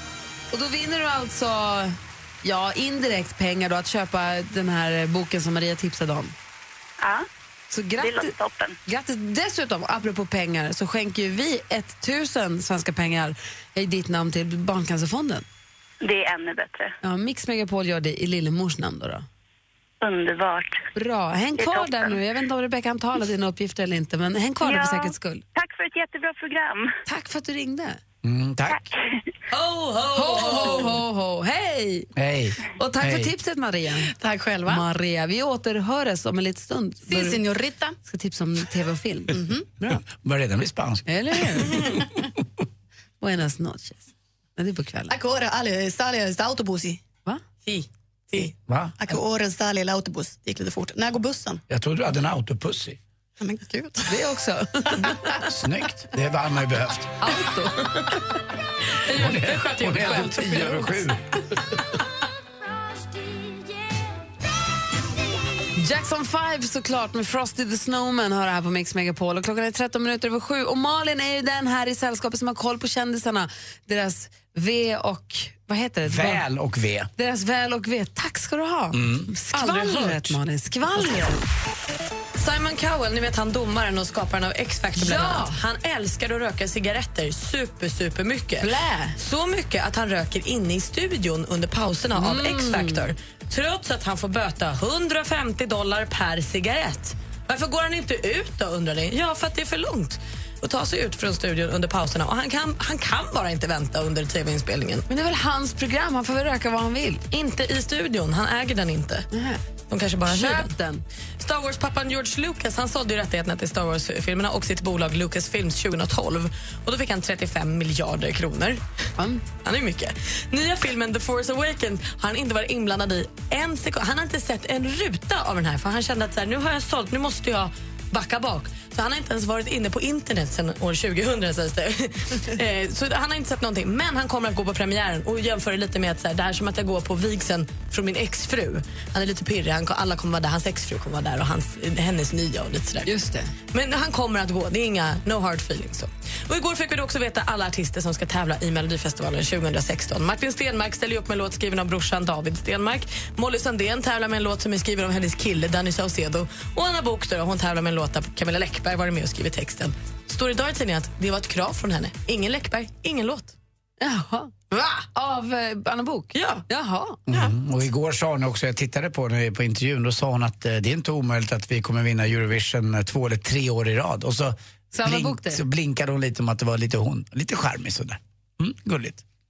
Och då vinner du alltså, ja, indirekt pengar då, att köpa den här eh, boken som Maria tipsade om. Ja, Så det låter grattis! toppen. Grattis! Dessutom, apropå pengar, så skänker ju vi 1000 svenska pengar i ditt namn till Barncancerfonden. Det är ännu bättre. Ja, Mix Megapol gör det i Lillemors namn då. då. Underbart. Bra, häng Det är kvar där toppen. nu. Jag vet inte om Rebecka hann ta alla dina uppgifter eller inte, men häng kvar där för säkerhets skull. Tack för ett jättebra program. Tack för att du ringde. Mm, tack. Ho, ho, ho, ho, ho. Hej! Hej. Och tack Hej. för tipset, Maria. Tack själva. Maria, vi återhörs om en liten stund. Då Sin du signorita. ska tipsa om tv och film. Bra. Börjar redan bli spansk. Eller hur? Buenas noches. Nej, det är på kvällen. Acora alle stalia esta autobusi. Va? Si. Si. Va? Acora stalia la autobus. Det gick lite fort. När går bussen? Jag trodde du hade en autopussy. Ja, Men gud. Det också. Snyggt. Det hade man ju behövt. Auto. Hon är, hon är ändå tio över sju. Jackson 5 såklart med Frosty the Snowman hör det här på Mix Megapol. Och klockan är 13 minuter över sju och Malin är ju den här i sällskapet som har koll på kändisarna. Deras V och... Vad heter det? Väl och ve. Deras väl och ve. Tack ska du ha. Mm. Aldrig Skvallret, hört. Malin. Skvallret. Simon Cowell, ni vet han domaren och skaparen av X-Factor bland annat. Han älskar att röka cigaretter super, super mycket. Blä. Så mycket att han röker inne i studion under pauserna av Mm. X-Factor. Trots att han får böta 150 dollar per cigarett. Varför går han inte ut då undrar ni? Ja, för att det är för långt att ta sig ut från studion under pauserna och han kan, han kan bara inte vänta under tv-inspelningen. Men det är väl hans program? Han får väl röka vad han vill? Inte i studion, han äger den inte. De kanske bara hyr Köp den. Star Wars-pappan George Lucas han sålde ju rättigheterna till Star Wars-filmerna och sitt bolag Lucasfilms 2012. Och Då fick han 35 miljarder kronor. Han är ju mycket. Nya filmen The Force Awakens har han inte varit inblandad i en sekund. Han har inte sett en ruta av den här för han kände att så här, nu har jag sålt, nu måste jag backa bak. Så han har inte ens varit inne på internet sedan år 2000 sägs det. Eh, så han har inte sett någonting. Men han kommer att gå på premiären och jämför det lite med att så här, det här är som att jag går på vigseln från min exfru. Han är lite pirrig, han, alla kommer vara där, hans exfru kommer vara där och hans, hennes nya och lite sådär. Just det. Men han kommer att gå, det är inga no hard feelings. Så. Och igår fick vi då också veta alla artister som ska tävla i Melodifestivalen 2016. Martin Stenmark ställer ju upp med en låt skriven av brorsan David Stenmark. Molly Sandén tävlar med en låt som är skriven av hennes kille Danny Saucedo. Och Anna Book då, hon tävlar med en låt där Camilla Läckberg varit med och skrivit texten. Står idag i tidningen att det var ett krav från henne. Ingen Läckberg, ingen låt. Jaha. Av eh, Anna Bok? Ja. Jaha. Mm. Och igår sa hon också, jag tittade på henne på intervjun, då sa hon att eh, det är inte omöjligt att vi kommer vinna Eurovision eh, två eller tre år i rad. Och så, Sa Anna Bok det? så blinkade hon lite om att det var lite hon, lite charmig sådär. Mm, gulligt.